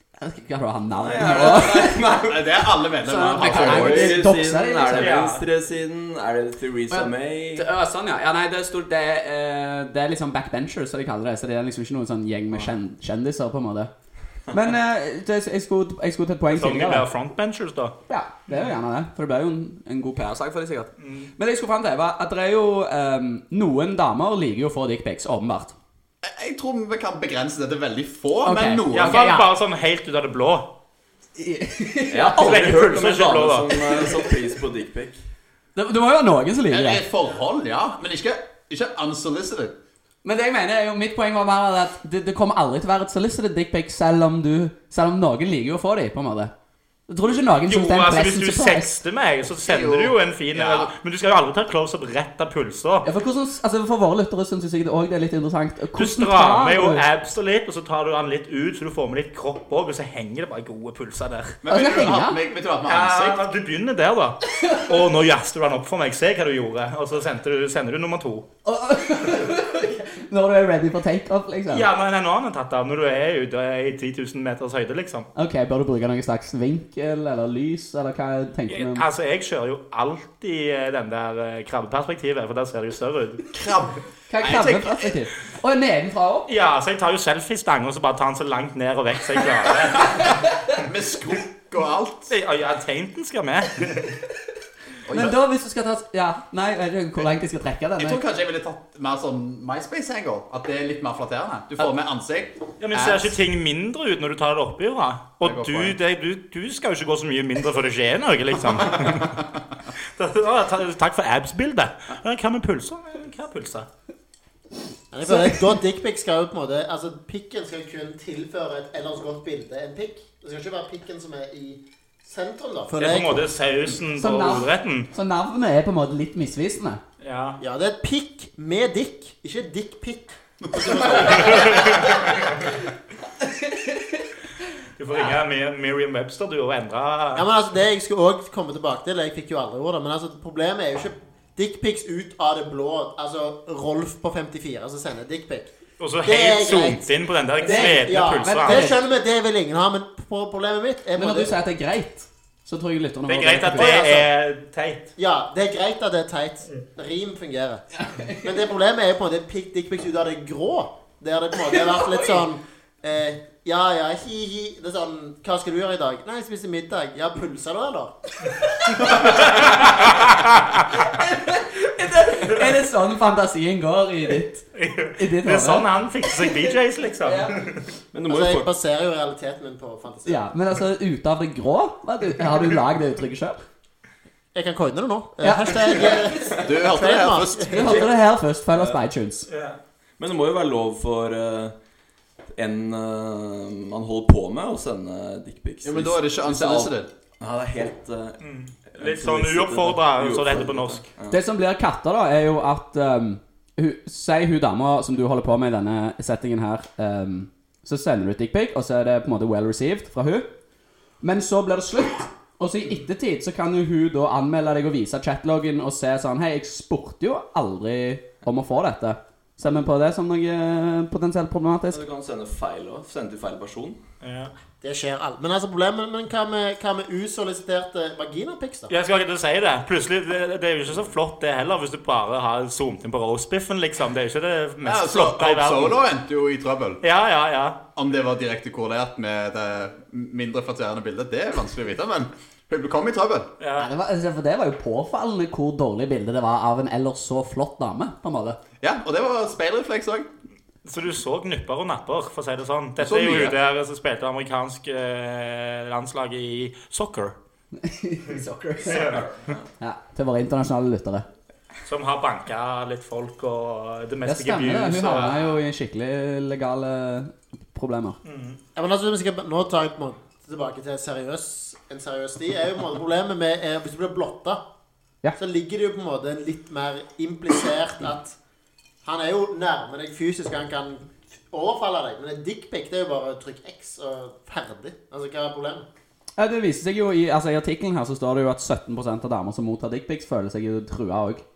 Jeg skal ikke ha navn. Det er alle medlemmer. Så, har for nei, år. det- doxer Høyresiden? de, Er det liksom? venstresiden? Er det Theresa Ja. May? Det, ja, sånn, ja. ja nei, det, er stort, det, er, eh, det er liksom backbenchers, som de kaller det. Så det er liksom ikke noen sånn gjeng med kjen kjendiser, på en måte. Men eh, det, jeg, skulle, jeg skulle til et poeng Som de tidligere. Sånn blir frontbenchers, da. Ja, det er jo gjerne det. For det ble jo en, en god PR-sak for dem, sikkert. Mm. Men det jeg skulle fram til, var at det er jo ehm, Noen damer liker jo å få dickpics, åpenbart. Jeg tror vi kan begrense det til veldig få, Ok. men noen Ja, Iallfall bare sånn helt ut av det blå. Jeg har aldri Legger hørt om følelser en ikke blå, dame da. som eh, satte pris på dickpic. Det, det må jo være noen som liker Det det. er forhold, ja. Men ikke, ikke unsolicited. Men det jeg mener er jo, mitt poeng var mer at det, det kommer aldri til å være et solicited dickpic, selv om du Selv om noen liker jo å få dem, på en måte. Jeg tror du ikke noen Jo, synes det er en altså Hvis pleasant du surprise? sexter meg, så sender Jo. du jo en fin Ja. Men du skal jo aldri ta close-up rett av pulser. Ja, for, hvordan, altså, for våre lyttere syns jeg sikkert også det er litt interessant. Du Hvordan strammer tar jo du- absa litt, og så tar du den litt ut, så du får med litt kropp òg, og så henger det bare gode pulser der. Men vil Jeg skal du ha henge. med, vil du ha med ansikt? Ja, du begynner der, da. Og nå jazzer du den opp for meg. Se hva du gjorde. Og så sendte du, sender du nummer to. Når du er ready for takeoff, liksom? Ja, men en annen er tatt av når du er ute i 10 000 meters høyde, liksom. Ok, Bør du bruke noen slags vinkel eller lys, eller hva tenker du? om- Altså, jeg kjører jo alltid eh, den der eh, krabbeperspektivet, for der ser det jo større ut. Krabb. Hva er krabbeperspektiv? Å, nedenfra og opp? Ja, så jeg tar jo selfiestang, og så bare tar den så langt ned og vekk så jeg klarer. Med skrukk og alt. Ja, ja, tainten skal med. Oi, Men jeg- da, hvis du skal ta Ja, nei, jeg vet ikke hvor langt jeg skal trekke den. jeg jeg. tror kanskje jeg ville tatt mer sånn MySpace-henger. At det er litt mer flatterende. Du får med ansikt. Ja, men ser ass. ikke ting mindre ut når du tar det oppi, da? Det Og går du, poeng. det, du, du skal jo ikke gå så mye mindre for det skjer noe, liksom. Da- da- ta- Takk for abs-bildet. Ja, Hva med pulser? Hva er pulser? Men jeg føler at Da dickpic skal jo på en måte Altså, pikken skal kun tilføre et ellers godt bilde en pikk. Det skal ikke være pikken som er i sentrum, da. Det Føler er på en jeg. måte sausen på Som navn. hovedretten. Så navnet er på en måte litt misvisende. Ja. Ja, det er pikk med dick, ikke dickpic. Du får ringe Mir- Miriam Webster, du, og endre Ja, men altså, det jeg skulle også komme tilbake til, jeg fikk jo aldri ordet, men altså, problemet er jo ikke dickpics ut av det blå. Altså, Rolf på 54 som sender dickpic. Og så Det er greit. helt zoomt inn på den der Det- svedende Ja, men pulsen. det skjønner vi, det vil ingen ha, men pro- problemet mitt er Men når på du det- sier at det er greit, så tror jeg lytterne Det er får greit at på det Ja, altså. er teit. Ja, det er greit at det er teit. Rim fungerer. Men det problemet er jo på en måte pikk- dickpics ut av det grå. Der det på en måte har vært litt sånn eh, Ja, ja, hi-hi. Det er sånn Hva skal du gjøre i dag? Nei, jeg spiser middag. Ja, pulser du, eller? Er det sånn fantasien går i ditt I ditt Det er sånn hode? han fikser seg DJs, liksom. Men det må Altså, jo jeg fort... baserer jo realiteten min på fantasi. Ja, men altså, ute av det grå? Hva, du, har du lagd det uttrykket sjøl? Jeg kan coine det nå. Eh, Ja. Hashtag eh, Du hørte det her først. Du hørte det her først. Følg oss på iTunes. Men det må jo være lov for eh, en eh, man holder på med, å sende dickpics. Ja, men da er det ikke Hvis- hvis alt- unsolicited. Ja, det er helt eh, Litt sånn unsolicited. uoppfordra, som det heter på norsk. Ja. Det som blir katter, da, er jo at um, hu- Si hun dama som du holder på med i denne settingen her, um, så sender du et dickpic, og så er det på en måte well received fra hun Men så blir det slutt. Og så i ettertid så kan jo hun da anmelde deg og vise chatloggen og se sånn Hei, jeg spurte jo aldri om å få dette. Ser vi på det som noe eh, potensielt Så problematisk? Du kan sende feil også, Sende til feil person. Ja. Det skjer alt. Men altså, problemet Men hva med, hva med usollisiterte vaginapics, da? Jeg skal ikke til å si det. Plutselig, det, det er jo ikke så flott det heller, hvis du bare har zoomet inn på roastbiffen, liksom. Det er jo ikke det Ja, mest så flotte i Hope verden. Solo endte jo i trøbbel. Ja, ja, ja. Om det var direkte korrelert med det mindre flatterende bildet, det er vanskelig å vite, men hun kom i trøbbel. Ja. Ja, det var, altså, for det var jo påfallende hvor dårlig bilde det var av en ellers så flott dame. på en måte Ja, og det var speilrefleks òg. Så du så knupper og napper, for å si det sånn. Dette Så er jo mye. hun der som spilte amerikansk eh, landslag i soccer. Ja, Til våre internasjonale lyttere. Som har banka litt folk og det Det meste stemmer det. gebus. Hun og- havna jo i skikkelig legale problemer. Ja, men altså, vi skal, nå tar jeg på en måte tilbake til seriøs, en seriøs sti. er jo på en måte problemet med er, Hvis du blir blotta, Ja. så ligger det jo på en måte litt mer implisert at han er jo nærme deg fysisk, han kan overfalle deg. Men en dickpic det er jo bare trykk X og ferdig. Altså, hva er problemet? Ja, det viser seg jo I altså i artikkelen her så står det jo at 17 av damer som mottar dickpics, føler seg jo trua òg.